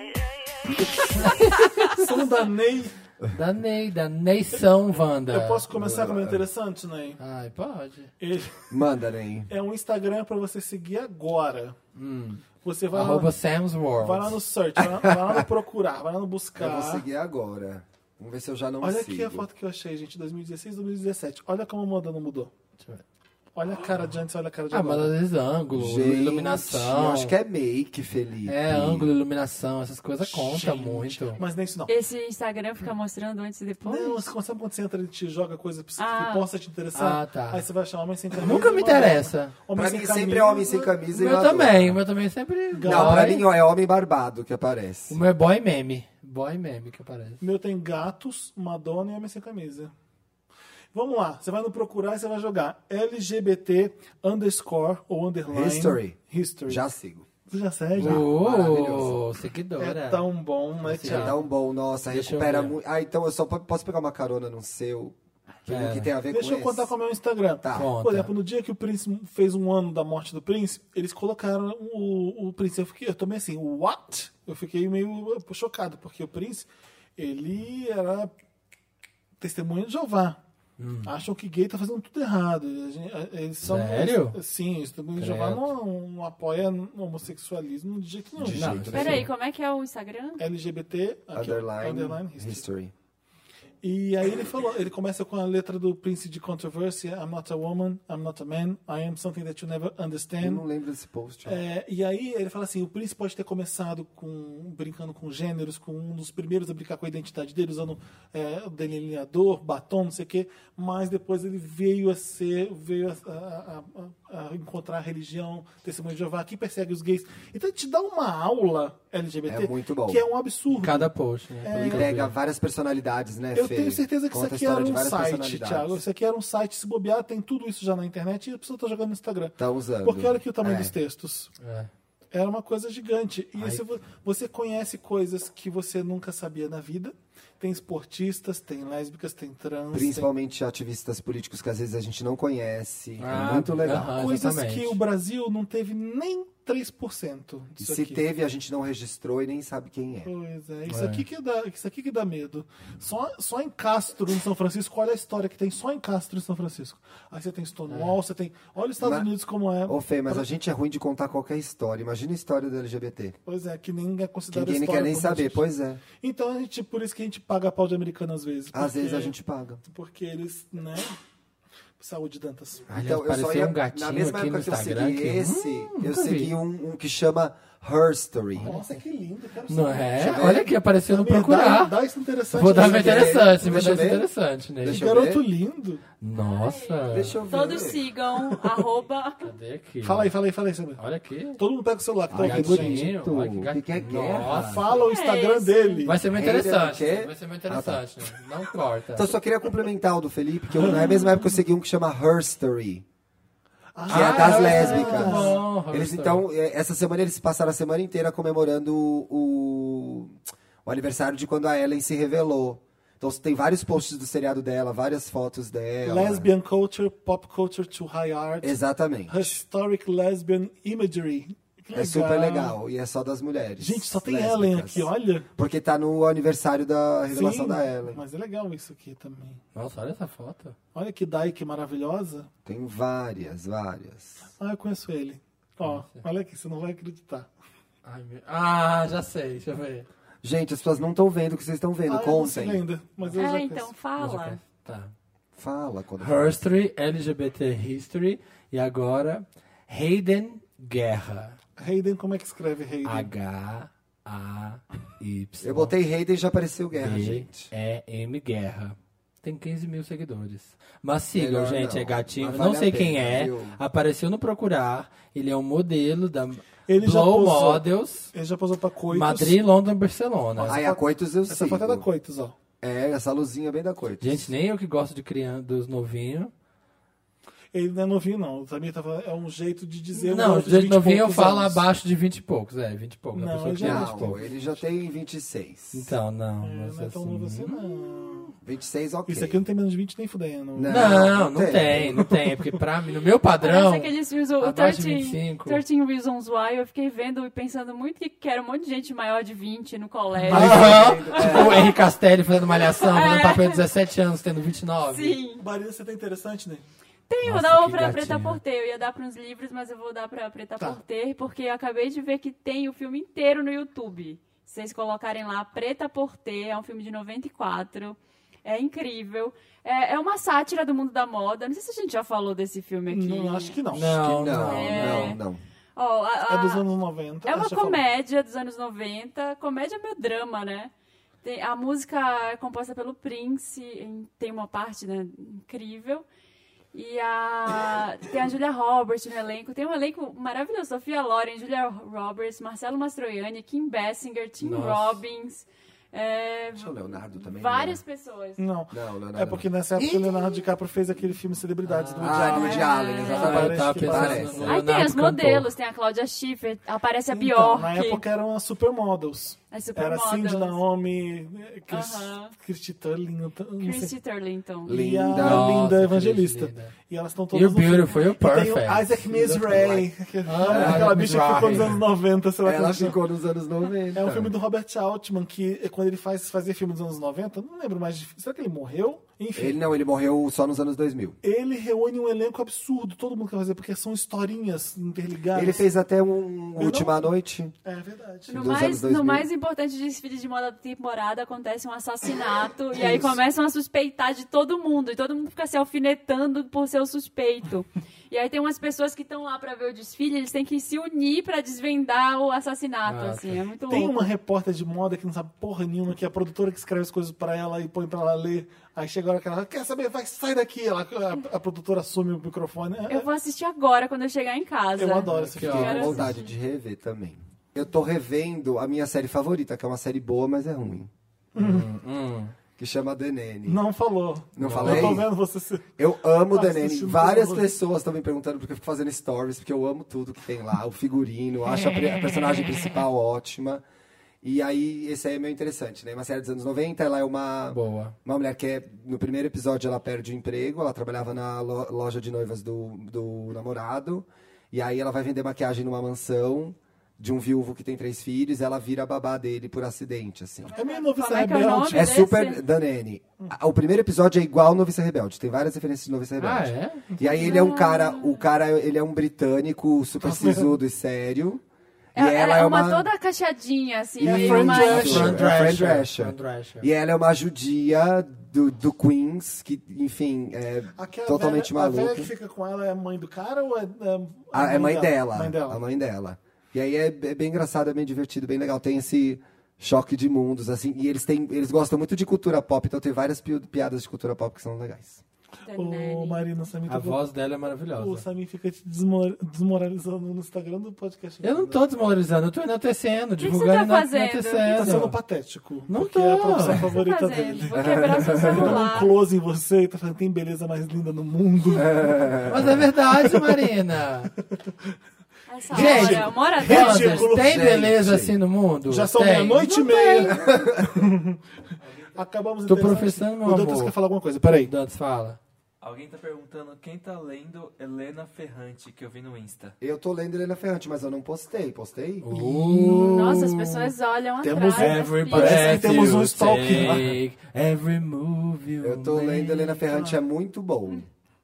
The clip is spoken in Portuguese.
São da Ney. Da Ney, da Neição Wanda. Eu posso é, começar com o meu interessante, Ney? Ai, pode. Ele Manda, Ney. é um Instagram pra você seguir agora. Você vai lá, Hum. Arroba Sam's World. vai lá no search, vai lá, vai lá no procurar, vai lá no buscar. Eu vou Tá. seguir agora. Vamos ver se eu já não Olha sigo. aqui a foto que eu achei, gente, 2016, 2017. Olha como a moda não mudou. Deixa eu ver. Olha a cara de antes, olha a cara de Ah, mas agora. às vezes ângulo, Gente, iluminação. Acho que é make, Felipe. É, ângulo, iluminação, essas coisas contam muito. Mas nem isso não. Esse Instagram fica mostrando antes e depois? Não, você sabe quando você entra e te joga coisa pra você- Ah. que possa te interessar? Ah, tá. Aí você vai achar homem sem camisa. Nunca me uma mulher. interessa. Homem Pra sem mim camisa. sempre é homem sem camisa O e meu eu adoro. também, o meu também é sempre. né? Não, boy. pra mim ó, é homem barbado que aparece. O meu é boy meme. Boy meme que aparece. O meu tem gatos, Madonna e homem sem camisa. Vamos lá, você vai no procurar e você vai jogar LGBT underscore ou underline. History. History. Já sigo. Você já segue? Ô, maravilhoso. seguidora. É tão bom, né, É Thiago? tão bom, nossa, Deixa eu recupera ver. muito. Ah, então eu só po- posso pegar uma carona no seu? Que, Pera. que tem a ver Deixa com eu contar esse? como é o meu Instagram. Tá. Conta. Por exemplo, no dia que o príncipe fez um ano da morte do príncipe, eles colocaram o, o príncipe. Eu, fiquei, eu tomei assim, what? Eu fiquei meio chocado, porque o príncipe, ele era testemunha de Jeová. Acham que gay tá fazendo tudo errado. A gente- a- Eles são, Sério? Sim, o testemunho de Credo. Jeová não, não apoia homossexualismo de jeito nenhum. Não, isso aí. Peraí, como é que é o Instagram? LGBT, aqui, ó, Underline, underline history. history. E aí ele falou, ele começa com a letra do Prince de Controversy, I'm not a woman, I'm not a man, I am something that you never Eu understand. não lembro desse post. ó. É, e aí ele fala assim, o Prince pode ter começado com brincando com gêneros, com um dos primeiros a brincar com a identidade dele, usando é, delineador, batom, não sei o quê, mas depois ele veio a ser, veio a, a- a- a encontrar a religião, testemunho de Jeová, que persegue os gays. Então ele te dá uma aula LGBT É muito bom. que é um absurdo. Cada post, né? Ele É, pega várias personalidades, né, Eu Fê? tenho certeza que isso Conta a aqui história era de um várias site, personalidades. Thiago. Isso aqui era um site, se bobear, tem tudo isso já na internet e a pessoa tá jogando no Instagram. Tá usando. Porque olha aqui o tamanho É. dos textos. É. Era uma coisa gigante. E se vo- você conhece coisas que você nunca sabia na vida. Tem esportistas, tem lésbicas, tem trans. Principalmente ativistas políticos que às vezes a gente não conhece. Ah, é muito legal. aham. Tem coisas exatamente. que o Brasil não teve nem 3% E disso se aqui. teve, a gente não registrou e nem sabe quem é. Pois é, isso, Aqui que dá, isso aqui que dá medo. Só, só em Castro, em São Francisco, olha a história que tem só em Castro, em São Francisco. Aí você tem Stonewall, É. você tem. Olha os Estados Mas- Unidos como é. Ô, Fê, mas a gente é ruim de contar qualquer história. Imagina a história do LGBT. Pois é, que ninguém é Que considerado ninguém nem quer história nem como a saber. gente. Pois é. Então a gente, por isso que a gente paga pau de americano às vezes. Às porque- vezes a gente paga. Porque eles, né? Saúde, Dantas. Então, eu só apareceu ia, um gatinho na mesma aqui época no que eu Instagram segui que eu- esse, Hum, eu nunca vi. segui um, um que chama Her Story. Nossa, que lindo, quero Não saber. é? Deixa eu ver. Olha aqui, apareceu no Dá- procurar. Dá isso interessante. Vou dar uma né? Deixa eu ver. interessante, vou Deixa dar eu esse ver. interessante nele. Que Deixa eu garoto ver. lindo. Nossa. Deixa eu ver. Todos sigam, arroba. Cadê aqui? Fala aí, fala aí, fala aí, Sabrina. Olha aqui. Todo mundo pega o celular que tá Ai, ouvindo. bonito. gente. Gatinho, olha que gatinho. Que que é guerra? Nossa. Fala o Instagram esse. dele. Vai ser muito Hater, interessante. é quê? Ah, tá. Vai ser muito interessante. né? Não corta. Então, eu só queria complementar o do Felipe, que eu, na mesma época eu segui um que chama Her Story. Ah, que é das lésbicas. bom, Her eles, Story. então, é, essa semana eles passaram a semana inteira comemorando o, o- o aniversário de quando a Ellen se revelou. Então tem vários posts do seriado dela, várias fotos dela. Lesbian culture, pop culture to high art. Exatamente. Historic lesbian imagery. Que É super legal. E é só das mulheres. Gente, só tem lésbicas. Ellen aqui, olha. Porque tá no aniversário da revelação Sim, da Ellen. Mas é legal isso aqui também. Nossa, olha essa foto. Olha que Dyke maravilhosa. Tem várias, várias. Ah, eu conheço ele. Ó, olha aqui, você não vai acreditar. Ai, meu- Ah, já sei, deixa eu ver. Gente, as pessoas não estão vendo o que vocês estão vendo. Ah, eu não sei Contem. ainda, mas eu já É, conheço. então, fala. Tá. Fala quando. Herstory, LGBT History e agora Hayden Guerra. Hayden, como é que escreve Hayden? Ah, H-A-Y. Eu botei Hayden e já apareceu guerra, gente. É M Guerra. Tem 15 mil seguidores. Mas sigam, Melhor gente, não. é gatinho. Mas não vale sei a quem pena, é. viu? Apareceu no Procurar. Ele é um modelo da Ele já Blow posou. Models, Ele já passou pra Coitos. Madrid, London, Barcelona. Aí a Coitos eu Essa sigo. foto é da Coitos, ó. É, essa luzinha é bem da Coitos. Gente, nem eu que gosto de criança, dos novinhos. Ele não é novinho, não. Pra mim tava, é um jeito de dizer... um não, garoto de de 20 e novinho eu poucos falo anos. abaixo de 20 e poucos. É, 20 e poucos. Não, a pessoa que já tem é 20 e poucos. Não, ele já tem 26. Então, não. É, mas não é tão assim, novo assim, não. 26, ok. Isso aqui não tem menos de 20 nem fudendo. Não. Não, não tem. tem, não tem. Porque pra mim, no meu Parece padrão. aqueles filmes, o abaixo 13, de 25. 13 Reasons Why, eu fiquei vendo e pensando muito que que era um monte de gente maior de 20 no colégio. Aham, Tipo o Henrique Castelli fazendo malhação, fazendo papel de 17 anos, tendo 29. Sim. Barina, você tá interessante, né? Tem, eu Nossa, dava que pra gatinha. Preta Porter. Eu ia dar pra uns livros, mas eu vou dar pra Preta Tá. Porter, porque eu acabei de ver que tem o filme inteiro no YouTube. Se vocês colocarem lá, Preta Porter, é um filme de 94. É incrível. É, é uma sátira do mundo da moda. Não sei se a gente já falou desse filme aqui. Não, acho que não. Não, Não, não, É. não, não. Ó, a- É dos a- anos 90. é a uma gente já falou. comédia dos anos 90. Comédia é meio drama, né? Tem- a música é composta pelo Prince, em- tem uma parte né, incrível. E a, tem a Julia Roberts no elenco. Tem um elenco maravilhoso. Sofia Loren, Julia Roberts, Marcelo Mastroianni, Kim Bessinger, Tim Nossa. Robbins. é, Deixa o Leonardo também. né? várias pessoas. Não. Não, não, não. É porque nessa época o Leonardo DiCaprio fez aquele filme Celebridades do Woody Ah, Allen. Woody Allen, Ah, eu exatamente. Tá, tava Parece que pensando parece. no Aí tem Leonardo os Cantor. modelos, tem a Claudia Schiffer, aparece a Então, Bjork. na época eram as supermodels. as Era Cindy supermodels. Naomi, eh, Chris, Aham. Christy Turling, não sei. Christy Turlington. e a Linda. Nossa, linda que evangelista. linda. E elas estão todas E o no filme. Beautiful e o E tem Perfect. Ah, o Isaac Mizray, que é aquela Isaac bicha que ficou nos Mizrahi. anos 90, sei lá Ela quantos anos. ficou nos anos 90. É um filme do Robert Altman, que eh, quando ele faz, fazia filme dos anos 90, não lembro mais. de- Será que ele morreu? Enfim. Ele não, ele morreu só nos anos 2000. ele reúne um elenco absurdo, todo mundo quer fazer, porque são historinhas interligadas. Ele fez até um Tá. Eu Última Noite. É verdade. No Dos anos mais, 2000. no mais importante desfile de moda da temporada acontece um assassinato e aí começam a suspeitar de todo mundo e todo mundo fica se alfinetando por ser o suspeito. E aí tem umas pessoas que estão lá pra ver o desfile, eles têm que se unir pra desvendar o assassinato, Ah, assim, é muito tá. Tem louco. uma repórter de moda que não sabe porra nenhuma, que é a produtora que escreve as coisas pra ela e põe pra ela ler. Aí chega a hora que ela quer saber, vai, sai daqui. Ela, a, a produtora assume o microfone. É, Eu vou assistir agora quando eu chegar em casa. eu adoro esse Que filme. ótimo. Tenho vontade de rever também. Eu tô revendo a minha série favorita, que é uma série boa, mas é ruim. Que chama The Nanny. Não falou. Não falei? Eu tô vendo você. se- Eu amo Tá The Nanny. assistindo Várias tudo. pessoas estão me perguntando porque eu fico fazendo stories, porque eu amo tudo que tem lá, o figurino, acho a, pri- a personagem principal ótima. E aí, esse aí é meio interessante, né? Uma série dos anos 90, ela é uma... Boa. Uma mulher que é, no primeiro episódio ela perde o emprego, ela trabalhava na lo- loja de noivas do, do namorado, e aí ela vai vender maquiagem numa mansão de um viúvo que tem três filhos, ela vira a babá dele por acidente, assim. É meio noviça Como é que é o rebelde. nome? É Desse? super Danene. A- O primeiro episódio é igual Noviça Rebelde. Tem várias referências de Noviça Ah, Rebelde. é? E aí ele é um cara, o cara, ele é um britânico super sisudo e sério. E Ela, ela é uma, toda cacheadinha, assim. E um a meio Fran uma- Drescher. Fran É Fran Drescher. Drescher. Fran Drescher. E ela é uma judia do, do Queens, que, enfim, é Aquela totalmente velha, A maluca. velha que fica com ela é a mãe do cara ou é. A, é mãe dela, Mãe dela. A mãe dela. E aí é, é bem engraçado, é bem divertido, bem legal. Tem esse choque de mundos, assim. E eles, têm, eles gostam muito de cultura pop, então tem várias pi- piadas de cultura pop que são legais. né? Ô, Marina, o Samir tá A voz dela é O maravilhosa. Samir fica te desmora- desmoralizando no Instagram do podcast. Eu não tô desmoralizando, eu tô enaltecendo, que divulgando você tá e fazendo? Tá sendo enaltecendo. patético. Não porque tô. é a profissão O que Tá favorita fazendo? dele. Vou quebrar seu Ele dá um celular. close em você e tá falando, tem beleza mais linda no mundo. Mas é verdade, Marina. Essa Gente, hora, é uma hora dela. ridículo. Wanders, tem gente. beleza assim no mundo? Já são Tem. meia-noite e Não meia. Acabamos Tô interessante. professando, meu O Dantas amor. quer falar alguma coisa, tem. peraí. Dantes fala. Alguém tá perguntando quem tá lendo Helena Ferrante, que eu vi no Insta. Eu tô lendo Helena Ferrante, mas eu não postei. Postei? Uh. Nossa, as pessoas olham Temos atrás. Every assim. Parece que breath temos you um stalking. take, every um move you Eu tô lendo make. Helena Ferrante, é muito bom.